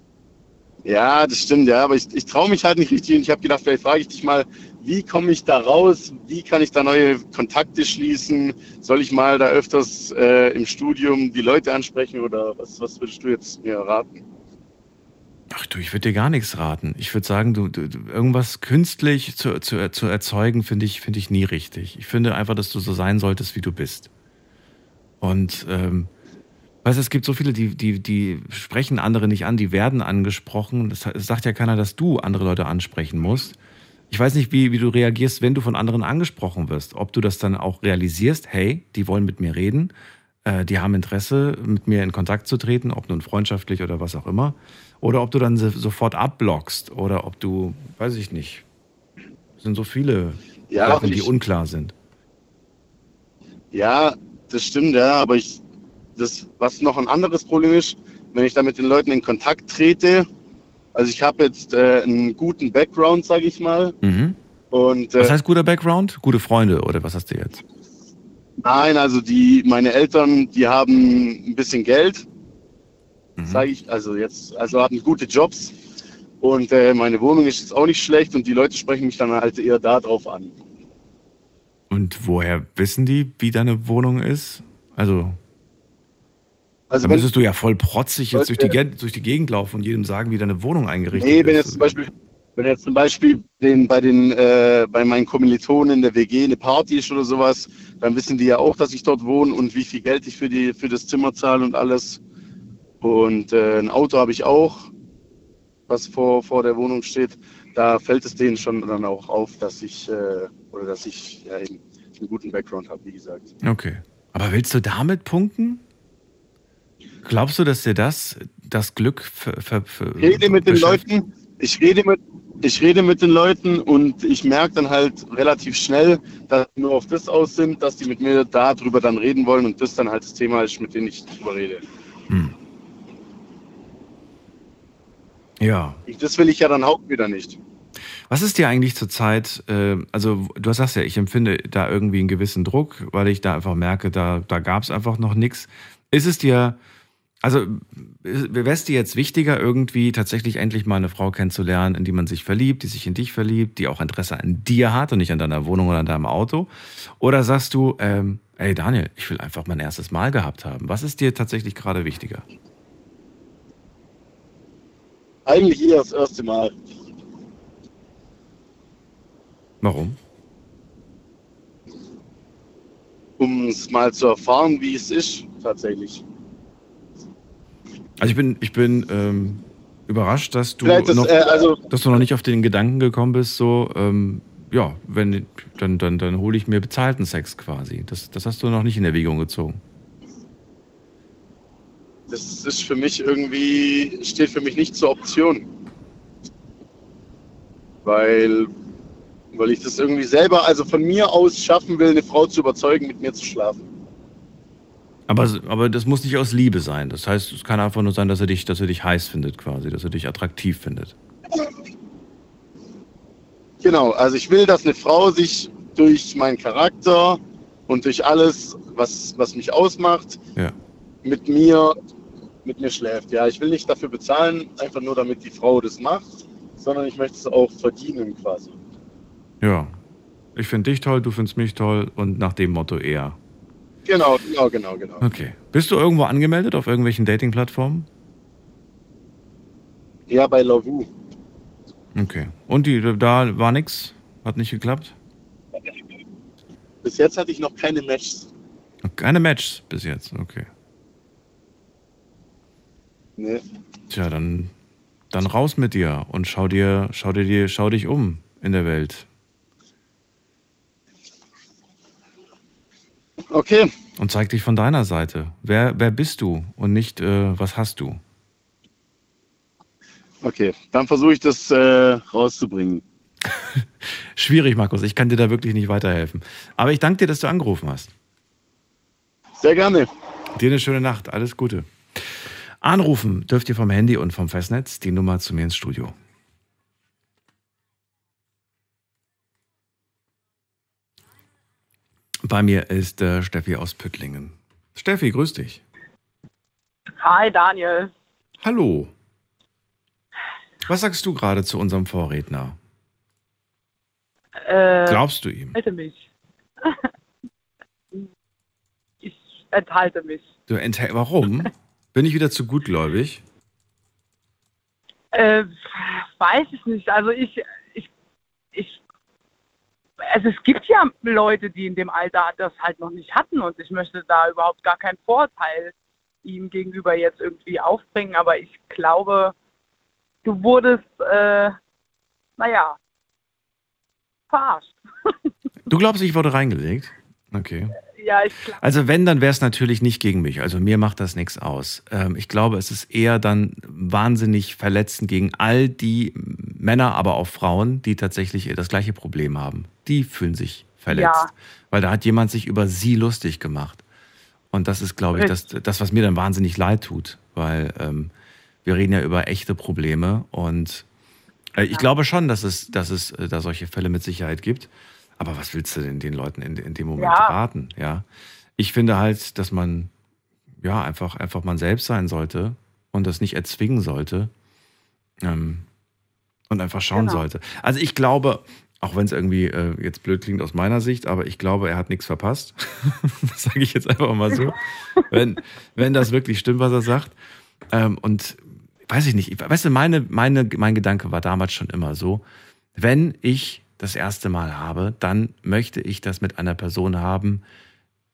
Ja, das stimmt, ja, aber ich, ich traue mich halt nicht richtig und ich habe gedacht, vielleicht frage ich dich mal, wie komme ich da raus? Wie kann ich da neue Kontakte schließen? Soll ich mal da öfters äh, im Studium die Leute ansprechen oder was, was würdest du jetzt mir raten? Ach du, ich würde dir gar nichts raten. Ich würde sagen, du, du, irgendwas künstlich zu, zu, zu erzeugen, finde ich, finde ich nie richtig. Ich finde einfach, dass du so sein solltest, wie du bist. Und ähm, weißt du, es gibt so viele, die, die, die sprechen andere nicht an, die werden angesprochen. Das es sagt ja keiner, dass du andere Leute ansprechen musst. Ich weiß nicht, wie, wie du reagierst, wenn du von anderen angesprochen wirst. Ob du das dann auch realisierst, hey, die wollen mit mir reden, äh, die haben Interesse, mit mir in Kontakt zu treten, ob nun freundschaftlich oder was auch immer. Oder ob du dann so- sofort abblockst oder ob du, weiß ich nicht. Es sind so viele Ja, Sachen, die unklar sind. Ja, das stimmt, ja, aber ich, das, was noch ein anderes Problem ist, wenn ich da mit den Leuten in Kontakt trete, also ich habe jetzt äh, einen guten Background, sage ich mal, Mhm. und Was äh, heißt guter Background? Gute Freunde oder was hast du jetzt? nein, also die, meine Eltern, die haben ein bisschen Geld, Mhm. sage ich, also jetzt, also haben gute Jobs Und äh, meine Wohnung ist jetzt auch nicht schlecht und die Leute sprechen mich dann halt eher darauf an. Und woher wissen die, wie deine Wohnung ist? Also, Also da wenn- müsstest du ja voll protzig jetzt durch die, durch die Gegend laufen und jedem sagen, wie deine Wohnung eingerichtet Nee, wenn ist. jetzt zum Beispiel, wenn jetzt zum Beispiel den, bei, den, äh, bei meinen Kommilitonen in der WG eine Party ist oder sowas, dann wissen die ja auch, dass ich dort wohne und wie viel Geld ich für, die, für das Zimmer zahle und alles. Und äh, ein Auto habe ich auch, was vor, vor der Wohnung steht. Da fällt es denen schon dann auch auf, dass ich, äh, oder dass ich ja, eben einen guten Background habe, wie gesagt. Okay. Aber willst du damit punkten? Glaubst du, dass dir das das Glück ver, ver, ver, Ich rede mit den? Leuten, ich rede mit, ich rede mit den Leuten und ich merke dann halt relativ schnell, dass die nur auf das aus sind, dass die mit mir darüber dann reden wollen und das dann halt das Thema ist, mit dem ich drüber rede. Ja. Und das will ich ja dann auch wieder nicht. Was ist dir eigentlich zurzeit, äh, also du sagst ja, ich empfinde da irgendwie einen gewissen Druck, weil ich da einfach merke, da, da gab es einfach noch nichts. Ist es dir, also wäre es dir jetzt wichtiger, irgendwie tatsächlich endlich mal eine Frau kennenzulernen, in die man sich verliebt, die sich in dich verliebt, die auch Interesse an dir hat und nicht an deiner Wohnung oder an deinem Auto? Oder sagst du, ähm, ey Daniel, ich will einfach mein erstes Mal gehabt haben. Was ist dir tatsächlich gerade wichtiger? Eigentlich eher das erste Mal. Warum? Um es mal zu erfahren, wie es ist, tatsächlich. Also ich bin, ich bin ähm, überrascht, dass du, Vielleicht noch, äh, also- dass du noch nicht auf den Gedanken gekommen bist, so, ähm, ja, wenn, dann, dann, dann hole ich mir bezahlten Sex quasi. Das, das hast du noch nicht in Erwägung gezogen. Das ist für mich irgendwie, steht für mich nicht zur Option. Weil, weil ich das irgendwie selber, also von mir aus schaffen will, eine Frau zu überzeugen, mit mir zu schlafen. Aber, aber das muss nicht aus Liebe sein. Das heißt, es kann einfach nur sein, dass er dich, dass er dich heiß findet quasi, dass er dich attraktiv findet. Genau, also ich will, dass eine Frau sich durch meinen Charakter und durch alles, was, was mich ausmacht, Ja. mit mir, mit mir schläft. Ja, ich will nicht dafür bezahlen, einfach nur damit die Frau das macht, sondern ich möchte es auch verdienen quasi. Ja. Ich finde dich toll, du findest mich toll und nach dem Motto eher. Genau, genau, genau, genau. Okay. Bist du irgendwo angemeldet auf irgendwelchen Dating-Plattformen? Ja, bei Lavu. Okay. Und die, da war nix? Hat nicht geklappt? Bis jetzt hatte ich noch keine Matches. Keine Matches bis jetzt, okay. Nee. Tja, dann, dann raus mit dir und schau dir, schau dir, dir- schau dich um in der Welt. Okay, Und zeig dich von deiner Seite. Wer, wer bist du und nicht, äh, was hast du? okay. Dann versuche ich das äh, rauszubringen. Schwierig, Markus. Ich kann dir da wirklich nicht weiterhelfen. Aber ich danke dir, dass du angerufen hast. Sehr gerne. Dir eine schöne Nacht. Alles Gute. Anrufen dürft ihr vom Handy und vom Festnetz die Nummer zu mir ins Studio. Bei mir ist äh, Steffi aus Püttlingen. Steffi, grüß dich. Hi Daniel. Hallo. Was sagst du gerade zu unserem Vorredner? Äh, Glaubst du ihm? Halte mich. ich enthalte mich. Du enthält, warum? Bin ich wieder zu gutgläubig? Äh, weiß ich nicht. Also ich, ich, ich, also es gibt ja Leute, die in dem Alter das halt noch nicht hatten und ich möchte da überhaupt gar keinen Vorteil ihm gegenüber jetzt irgendwie aufbringen, aber ich glaube, du wurdest, äh, naja, verarscht. Du glaubst, ich wurde reingelegt? Okay. Ja, ich. Also wenn, dann wäre es natürlich nicht gegen mich. Also mir macht das nichts aus. Ähm, ich glaube, es ist eher dann wahnsinnig verletzend gegen all die Männer, aber auch Frauen, die tatsächlich das gleiche Problem haben. Die fühlen sich verletzt. Ja. Weil da hat jemand sich über sie lustig gemacht. Und das ist, glaube ich, das, das, was mir dann wahnsinnig leid tut. Weil ähm, wir reden ja über echte Probleme. Und äh, ich glaube schon, dass es, dass es äh, da solche Fälle mit Sicherheit gibt. Aber was willst du denn den Leuten in, in dem Moment Ja. raten? Ja. Ich finde halt, dass man ja einfach, einfach man selbst sein sollte und das nicht erzwingen sollte. Ähm, Und einfach schauen Genau. sollte. Also ich glaube, auch wenn es irgendwie äh, jetzt blöd klingt aus meiner Sicht, aber ich glaube, er hat nichts verpasst. das sage ich jetzt einfach mal so. wenn, wenn das wirklich stimmt, was er sagt. Ähm, und weiß ich nicht, ich- weißt du, meine, meine, mein Gedanke war damals schon immer so, wenn ich das erste Mal habe, dann möchte ich das mit einer Person haben,